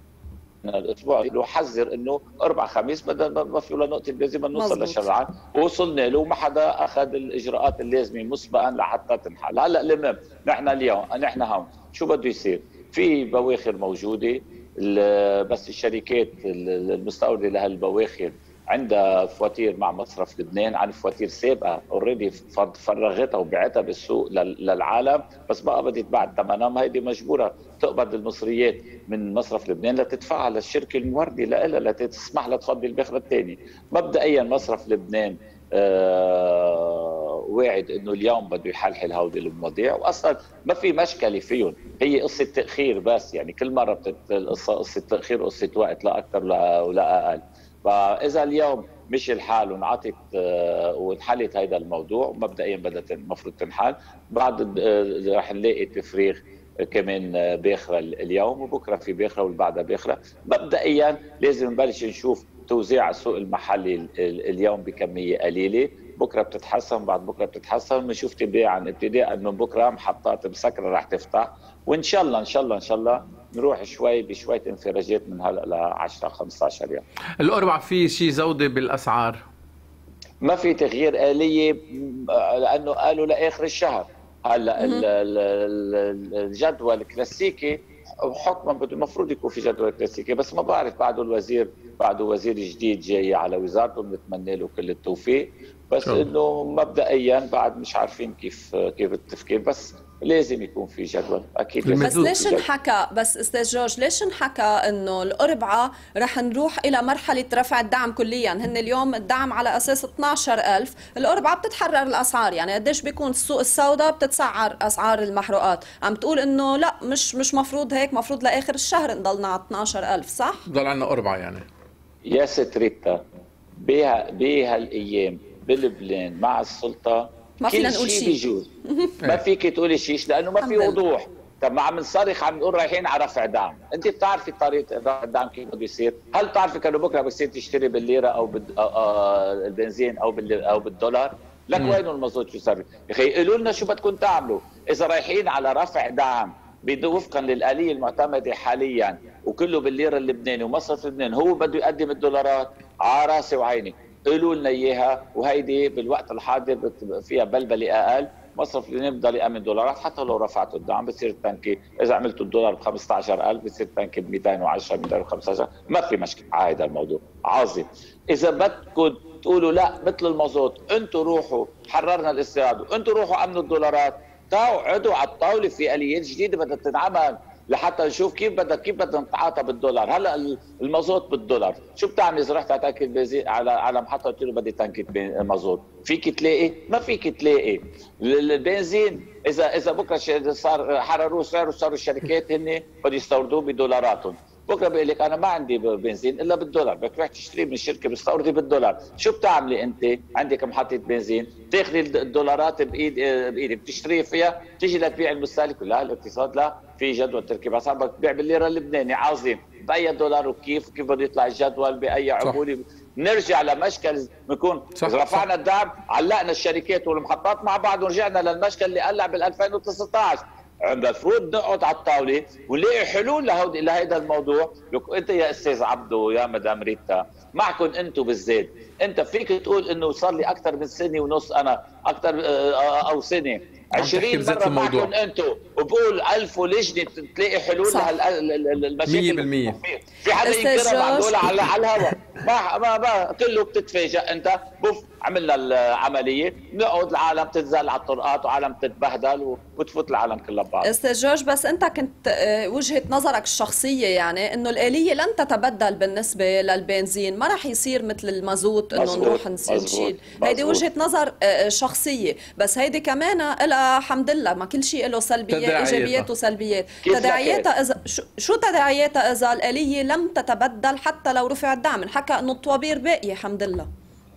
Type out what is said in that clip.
الأسبوع. له حذر إنه أربع خميس بدل ما في ولا نقطة لازم نوصل للشرعان وصلنا له وما حدا أخذ الإجراءات اللازمة مسبقا لحتى تنحل. هلأ المهم نحن اليوم نحن هون. شو بده يصير؟ في بواخر موجودة بس الشركات المستوردة لهالبواخر عندها فواتير مع مصرف لبنان عن فواتير سابقة اوريدي فرغتها وبعتها بالسوق للعالم بس بقى بدت بعد. ثمنها هيدي مجبورة تقبض المصريات من مصرف لبنان لتدفعها للشركة المورده لها لتسمح لها تفضي البخره الثانية مبدئيا مصرف لبنان آه واعد إنه اليوم بده يحلحل هودي المواضيع واصلا ما في مشكلة فيهم. هي قصة تأخير بس يعني كل مرة بتت... قصة تأخير قصة وقت لا أكثر ولا أقل. فإذا اليوم مشي الحال وانعطت آه، وانحلت هذا الموضوع مبدئيا بدات المفروض تنحل. بعد آه، رح نلاقي تفريغ كمان آه، باخره اليوم وبكره في باخره والبعدها باخره مبدئيا لازم نبلش نشوف توزيع السوق المحلي اليوم بكمية قليلة. بكره بتتحسن بعد بكره بتتحسن. بنشوف تباعا ابتداء من بكرة محطات مسكرة رح تفتح. وإن شاء الله إن شاء الله إن شاء الله نروح شوي بشوية انفراجات من هلا ل 10 15 يوم. الاربع في شيء زودة بالأسعار؟ ما في تغيير آلية لأنه قالوا لآخر الشهر. هلا الجدول الكلاسيكي حكما المفروض يكون في جدول كلاسيكي بس ما بعرف بعده الوزير بعده وزير جديد جاي على وزارته بنتمنى له كل التوفيق. بس إنه مبدئيا بعد مش عارفين كيف كيف التفكير بس لازم يكون في جدول. أكيد بس ليش انحكى؟ بس أستاذ جورج ليش انحكى إنه الأربعة رح نروح إلى مرحلة رفع الدعم كليا؟ هن اليوم الدعم على أساس 12000 الأربعة بتتحرر الأسعار يعني قديش بيكون السوق السوداء بتتسعر أسعار المحروقات؟ عم تقول إنه لا مش مش مفروض هيك مفروض لآخر الشهر نضلنا على 12000 صح؟ ضل عندنا أربعة يعني. يا ست ريتا بها بهالأيام بلبنان مع السلطة ما فينا نقول شيء بيجوز. ما فيك تقولي شيء لأنه ما في وضوح. طب ما عم نصرخ عم نقول رايحين على رفع دعم، أنت بتعرفي طريقة رفع الدعم كيف بده يصير؟ هل بتعرفي كانه بكرة بصير تشتري بالليرة أو بالبنزين أو أو بالدولار؟ لك وين المازوت شو صار؟ يا أخي قولوا لنا شو بدكم تعملوا؟ إذا رايحين على رفع دعم وفقا للآلية المعتمدة حاليا وكله بالليرة اللبناني ومصرف لبنان هو بده يقدم الدولارات. على راسي وعيني. قولوا لنا إياها وهيدي بالوقت الحاضر فيها بلبلة أقل. مصرف لبنان بضل يامن دولارات حتى لو رفعتوا الدعم بصير التنكي إذا عملتوا الدولار ب 15000 بصير التنكي ب 210 215 ما في مشكلة على هذا الموضوع. عظيم. إذا بدكم تقولوا لا مثل المازوت أنتم روحوا حررنا الاستيراد وأنتم روحوا أمنوا الدولارات. تعوا على الطاولة في اليات جديدة بدها تنعمل. لحتى نشوف كيف بدنا كيف بدنا نتعاطى بالدولار. هلأ المازوت بالدولار. شو بتعمل إذا رحت بنزين على على محطة قلت له بدي تنكة مازوت فيك تلاقي؟ ما فيك تلاقي. البنزين اذا إذا بكرة صار حرروه سعره صاروا الشركات هن بده يستوردوه بدولاراتهم. بكرة بيقول لك أنا ما عندي بنزين إلا بالدولار بدك تروح تشتري من الشركة مستوردة بالدولار. شو بتعملي أنت؟ عندك محطه بنزين. تاخذي الدولارات بايد بايدك بتشتري فيها تيجي لتبيع المستهلك. لا الاقتصاد لا. في جدول تركيب أسعار بدك تبيع بالليرة اللبناني عظيم. بأي دولار وكيف؟ وكيف بده يطلع الجدول؟ بأي عموله نرجع لمشكل بنكون رفعنا الدعم علقنا الشركات والمحطات مع بعض ورجعنا للمشكل اللي قلع بال 2019 المفروض نقعد على الطاولة ونلاقي حلول لهودي لهيدا الموضوع؟ لك انت يا أستاذ عبدو يا مدام ريتا معكم أنتم بالذات انت فيك تقول انه صار لي أكثر من سنة ونص أنا أكثر آه، آه، أو سنة. 20 مرة معكم أنتم وبقول ألف ولجنة تلاقي حلول للمشاكل 100% في حدا ينكرها على على الهواء ما ما ما كله بتتفاجئ انت بوف عملنا العملية. بنقعد العالم تنزل على الطرقات وعالم تتبهدل وتفوت العالم كلها ببعض. أستاذ جورج بس انت كنت آه، وجهة نظرك الشخصية يعني إنه الآلية لن تتبدل بالنسبة للبنزين. ما راح يصير مثل المازوت إنه نروح نشيل. هيدي وجهة نظر آه، شخصية. بس هيدي كمان لها حمد لله ما كل شيء له سلبيات إيجابيات وسلبيات. تداعياتها اذا شو تداعياتها إذا الآلية لم تتبدل حتى لو رفع الدعم انحكى إنه الطوابير باقية الحمد لله